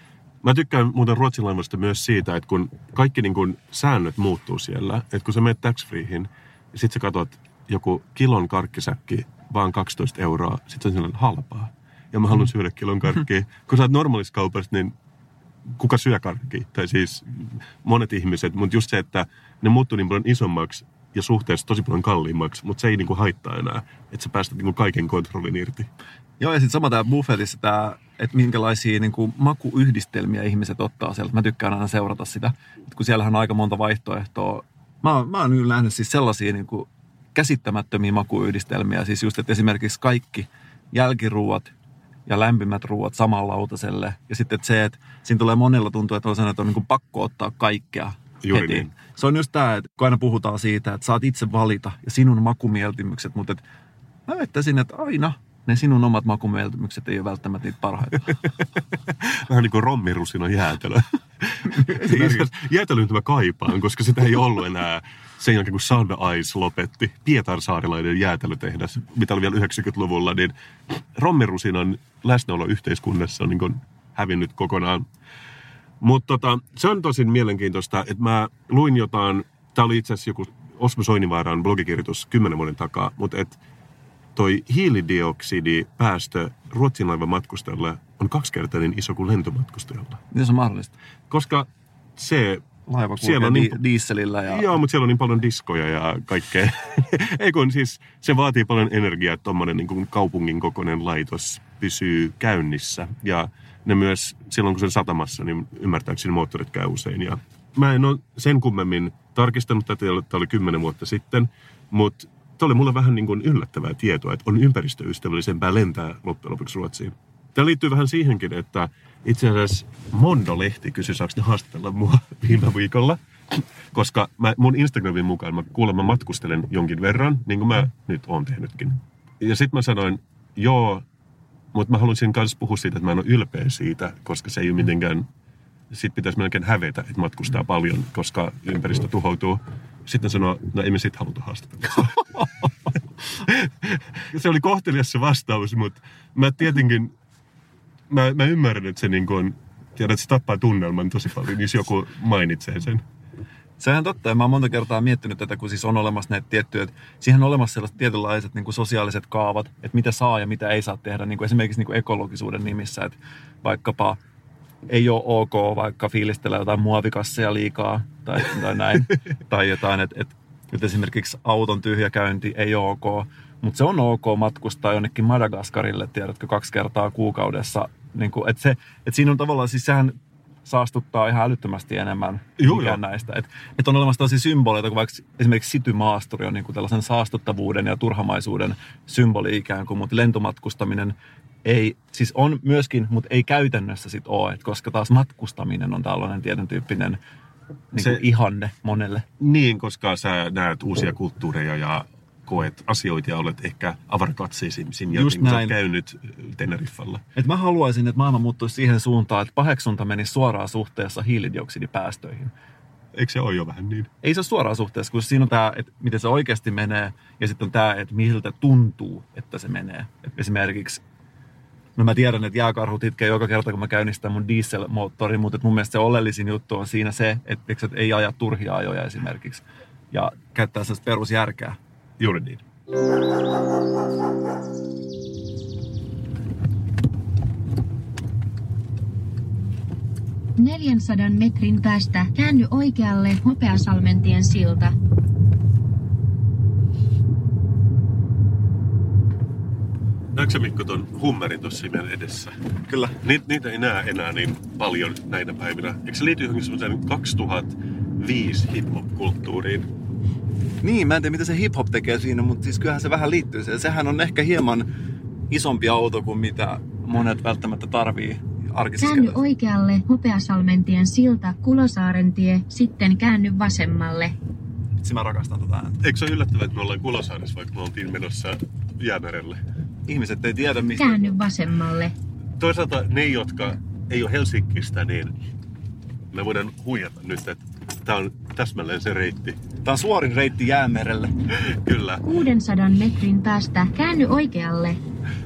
Mä tykkään muuten Ruotsin laivasta myös siitä, että kun kaikki niin kun säännöt muuttuu siellä, että kun sä menet tax freehin, ja sit sä katsot joku kilon karkkisäkki, vaan 12 euroa, sit se on sellainen halpaa. Ja mä haluan syödä kilon karkkia. Kun sä oot normaalissa kaupassa, niin kuka syö karkkia? Tai siis monet ihmiset, mutta just se, että ne muuttuu niin paljon isommaksi ja suhteessa tosi paljon kalliimmaksi, mutta se ei niinku haittaa enää, että sä päästät niinku kaiken kontrollin irti. Joo, ja sitten sama tämä buffetissa tämä, että minkälaisia niin kuin, makuyhdistelmiä ihmiset ottaa sieltä. Mä tykkään aina seurata sitä, Et kun siellähän on aika monta vaihtoehtoa. Mä, mä oon nyt nähnyt siis sellaisia niin kuin, käsittämättömiä makuyhdistelmiä. Siis just, että esimerkiksi kaikki jälkiruuat ja lämpimät ruuat samalla lautaselle. Ja sitten että se, että siinä tulee monella tuntuu, että on sellainen, että on niin kuin pakko ottaa kaikkea Juuri heti. niin. Se on just tämä, että kun aina puhutaan siitä, että saat itse valita ja sinun makumieltymykset, mutta et, mä väittäisin, että aina ne sinun omat makumieltymykset ei ole välttämättä niitä parhaita. Vähän niin kuin rommirusinan jäätelö. Jäätelön mä kaipaan, koska sitä ei ollut enää sen jälkeen, kun Sound Ice lopetti. Pietarsaarilainen jäätelötehdas, mitä oli vielä 90-luvulla, niin rommirusinan läsnäolo yhteiskunnassa on niin kuin hävinnyt kokonaan. Mutta tota, se on tosin mielenkiintoista, että mä luin jotain, tämä oli itse asiassa joku Osmo Soininvaaran blogikirjoitus kymmenen vuoden takaa, mutta et toi hiilidioksidipäästö Ruotsin laivan matkustajalle on kaksikertainen iso kuin lentomatkustajalla. Miten se on mahdollista? Koska se Laiva Siellä on niin di- dieselillä ja... Joo, mutta siellä on niin paljon diskoja ja kaikkea. Ei kun siis se vaatii paljon energiaa, että tuommoinen niin kaupungin kokoinen laitos pysyy käynnissä. Ja ne myös silloin kun se on satamassa, niin ymmärtääkseni moottorit käy usein. Ja mä en ole sen kummemmin tarkistanut tätä, tämä oli kymmenen vuotta sitten, mutta tämä oli mulle vähän niin kuin yllättävää tietoa, että on ympäristöystävällisempää lentää loppujen lopuksi Ruotsiin. Tämä liittyy vähän siihenkin, että itse asiassa Mondo-lehti kysyi, saako ne haastatella mua viime viikolla. Koska mä, mun Instagramin mukaan mä kuulemma matkustelen jonkin verran, niin kuin mä nyt oon tehnytkin. Ja sitten mä sanoin, joo, mutta mä haluaisin myös puhua siitä, että mä en ole ylpeä siitä, koska se ei ole mitenkään, sit pitäisi melkein hävetä, että matkustaa paljon, koska ympäristö tuhoutuu. Sitten sanoo, no ei me sit haluta haastatella. se oli kohtelias se vastaus, mutta mä tietenkin, mä, mä ymmärrän, että se niin kuin, tiedät, se tappaa tunnelman tosi paljon, jos joku mainitsee sen. Sehän totta, ja mä oon monta kertaa miettinyt tätä, kun siis on olemassa näitä tiettyjä, että siihen on olemassa sellaiset tietynlaiset niin kuin sosiaaliset kaavat, että mitä saa ja mitä ei saa tehdä, niin kuin esimerkiksi niin kuin ekologisuuden nimissä, että vaikkapa ei ole ok vaikka fiilistellä jotain muovikasseja liikaa tai, tai näin, tai jotain, että, että, että esimerkiksi auton tyhjäkäynti ei ole ok, mutta se on ok matkustaa jonnekin Madagaskarille, tiedätkö, kaksi kertaa kuukaudessa, niin että, se, että siinä on tavallaan, siis sehän saastuttaa ihan älyttömästi enemmän mikään joo. näistä. Et, et on olemassa tällaisia symboleita, kun vaikka esimerkiksi sitymaasturi on niin kuin tällaisen saastuttavuuden ja turhamaisuuden symboli ikään kuin, mutta lentomatkustaminen ei, siis on myöskin, mutta ei käytännössä sit ole, et koska taas matkustaminen on tällainen tietyn tyyppinen niin Se- ihanne monelle. Niin, koska sä näet uusia kulttuureja ja koet asioita ja olet ehkä avarakatseisimmin ja Just niin, sä näin. käynyt Teneriffalla. Et mä haluaisin, että maailma muuttuisi siihen suuntaan, että paheksunta menisi suoraan suhteessa hiilidioksidipäästöihin. Eikö se ole jo vähän niin? ei se ole suoraan suhteessa, kun siinä on tämä, että miten se oikeasti menee, ja sitten on tämä, että miltä tuntuu, että se menee. Et esimerkiksi, no mä tiedän, että jääkarhut itkee joka kerta, kun mä käynnistän mun dieselmoottorin, mutta mun mielestä se oleellisin juttu on siinä se, että, että ei aja turhia ajoja esimerkiksi, ja käyttää sellaista perusjärkeä. Juuri niin. 400 metrin päästä käänny oikealle Hopeasalmentien silta. Näetkö Mikko ton hummerin tuossa meidän edessä? Kyllä. Niitä, niitä ei näe enää niin paljon näinä päivinä. Eikö se liity johonkin semmoiseen 2005 hip-hop-kulttuuriin? Niin, mä en tiedä mitä se hip-hop tekee siinä, mutta siis kyllähän se vähän liittyy siihen. Sehän on ehkä hieman isompi auto kuin mitä monet välttämättä tarvii arkisessa Käänny oikealle Hopeasalmentien silta Kulosaaren tie, sitten käänny vasemmalle. Vitsi, mä rakastan tota ääntä. Eikö se ole yllättävää, että me ollaan Kulosaaressa, vaikka me oltiin menossa jäämerelle? Ihmiset ei tiedä, mistä... Käänny vasemmalle. Toisaalta ne, jotka ei ole Helsingistä, niin me voidaan huijata nyt, että tämä on täsmälleen se reitti. Tämä on suorin reitti jäämerelle. Kyllä. 600 metrin päästä käänny oikealle.